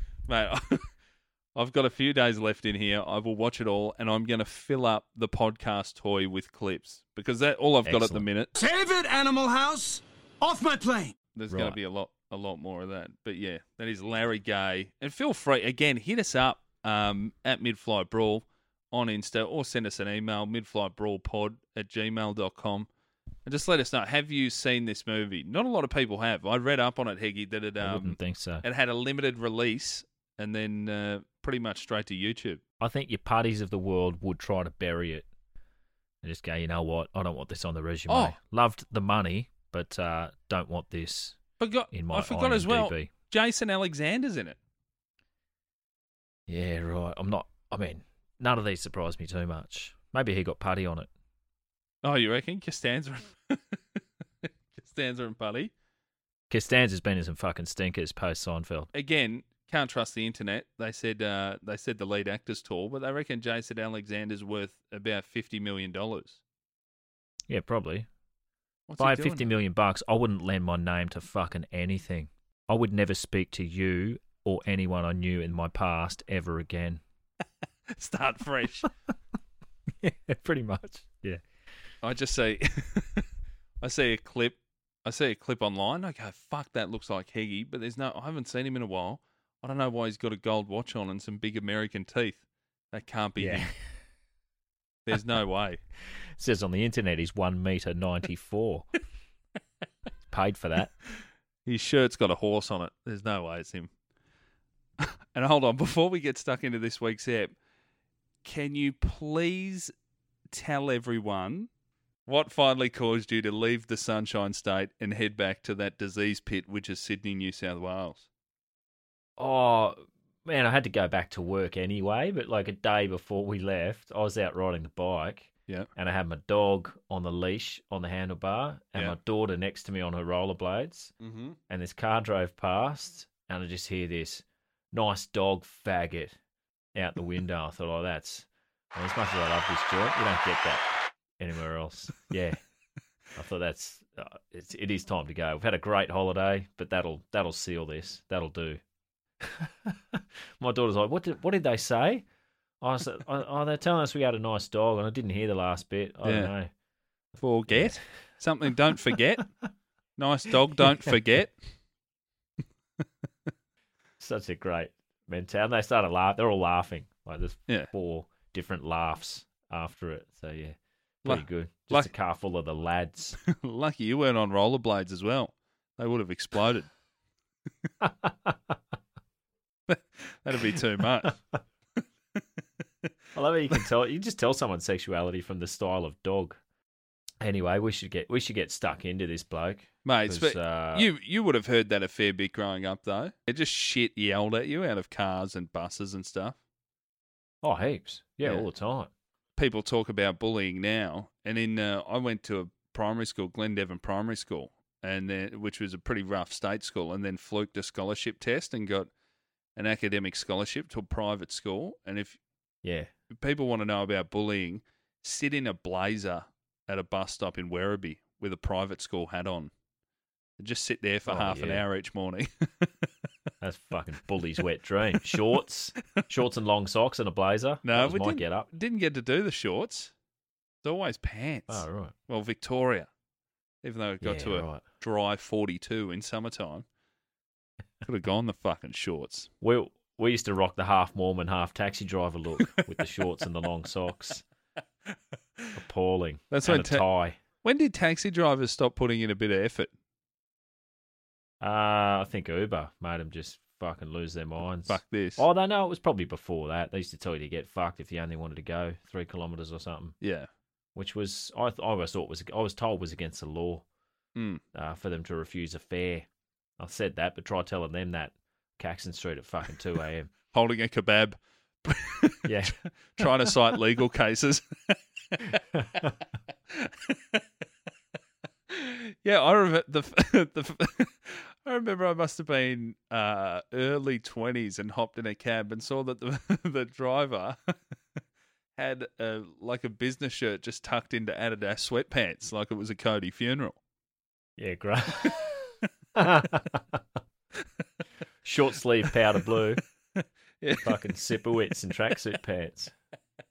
Mate, I've got a few days left in here. I will watch it all and I'm going to fill up the podcast toy with clips because that's all I've got at the minute. Save it, Animal House! Off my plane! There's going to be a lot, a lot more of that. But yeah, that is Larry Gaye. And feel free again, hit us up um, at Midflight Brawl on Insta or send us an email midflightbrawlpod at gmail.com and just let us know. Have you seen this movie? Not a lot of people have. I read up on it, Heggy, that it I um, wouldn't think so. it had a limited release and then uh, pretty much straight to YouTube. I think your parties of the world would try to bury it and just go, you know what? I don't want this on the resume. Oh. Loved the money, but uh, don't want this Forgot, in my I forgot as well. Jason Alexander's in it. Yeah, right. I'm not. I mean, none of these surprised me too much. Maybe he got Puddy on it. Oh, you reckon? Costanza and Costanza and Buddy. Costanza's been in some fucking stinkers post Seinfeld. again, can't trust the internet. They said uh, they said the lead actor's tall, but they reckon Jason Alexander's worth about fifty million dollars. Yeah, probably. What's if I had fifty million bucks, I wouldn't lend my name to fucking anything. I would never speak to you or anyone I knew in my past ever again. Start fresh. yeah, pretty much. Yeah. I just see, I see a clip, I see a clip online. I go, fuck, that looks like Heggy, but there's no. I haven't seen him in a while. I don't know why he's got a gold watch on and some big American teeth. That can't be Yeah. him. There's no way. says on the internet he's one meter ninety four. Paid for that. His shirt's got a horse on it. There's no way it's him. and hold on, before we get stuck into this week's app, can you please tell everyone what finally caused you to leave the Sunshine State and head back to that disease pit, which is Sydney, New South Wales? Oh man, I had to go back to work anyway, but like a day before we left, I was out riding the bike Yeah. and I had my dog on the leash on the handlebar and Yeah. my daughter next to me on her rollerblades. Mm-hmm. And this car drove past and I just hear this nice dog faggot out the window. I thought, oh, that's well, as much as I love this joint, you don't get that anywhere else. Yeah. I thought that's uh, it's it is time to go. We've had a great holiday, but that'll that'll seal this. That'll do. My daughter's like, "What did what did they say?" I said, "Oh, oh, they're telling us we had a nice dog, and I didn't hear the last bit. I Yeah. don't know." Forget something. Don't forget. nice dog. Don't forget. Such a great mentality. And they started laughing. They're all laughing. Like there's Yeah. four different laughs after it. So yeah, pretty good. Just a car full of the lads. Lucky you weren't on rollerblades as well. They would have exploded. That'd be too much. I love how you can tell. You can just tell someone's sexuality from the style of dog. Anyway, we should get we should get stuck into this bloke, Mate, but uh, you you would have heard that a fair bit growing up, though. It just shit yelled at you out of cars and buses and stuff. oh heaps, yeah, Yeah. all the time. People talk about bullying now, and in uh, I went to a primary school, Glendevon Primary School, and then which was a pretty rough state school, and then fluked a scholarship test and got an academic scholarship to a private school. And if Yeah, people want to know about bullying, sit in a blazer at a bus stop in Werribee with a private school hat on. And just sit there for Oh, half an hour each morning. that's fucking bully's wet dream. Shorts, shorts and long socks and a blazer. no, we didn't get up. Didn't get to do the shorts. It's always pants. Oh right, Well, Victoria, even though it got Yeah, to a right. dry 42 in summertime, could have gone the fucking shorts. we we used to rock the half Mormon, half taxi driver look with the shorts and the long socks. Appalling. That's and when a ta- tie. When did taxi drivers stop putting in a bit of effort? Uh, I think Uber made them just fucking lose their minds. Fuck this. Oh, they know it was probably before that. They used to tell you to get fucked if you only wanted to go three kilometers or something, Yeah. which was I, th- I always thought was I was told was against the law Mm. uh, for them to refuse a fare. I said that, but try telling them that Caxton Street at fucking two a.m. Holding a kebab. Yeah. Trying to cite legal cases. yeah, I remember the, the I remember I must have been uh, early twenties and hopped in a cab and saw that the the driver had a, like a business shirt just tucked into Adidas sweatpants, like it was a Cody funeral. Yeah, great. Short sleeve powder blue. Fucking Sipowicz and tracksuit pants.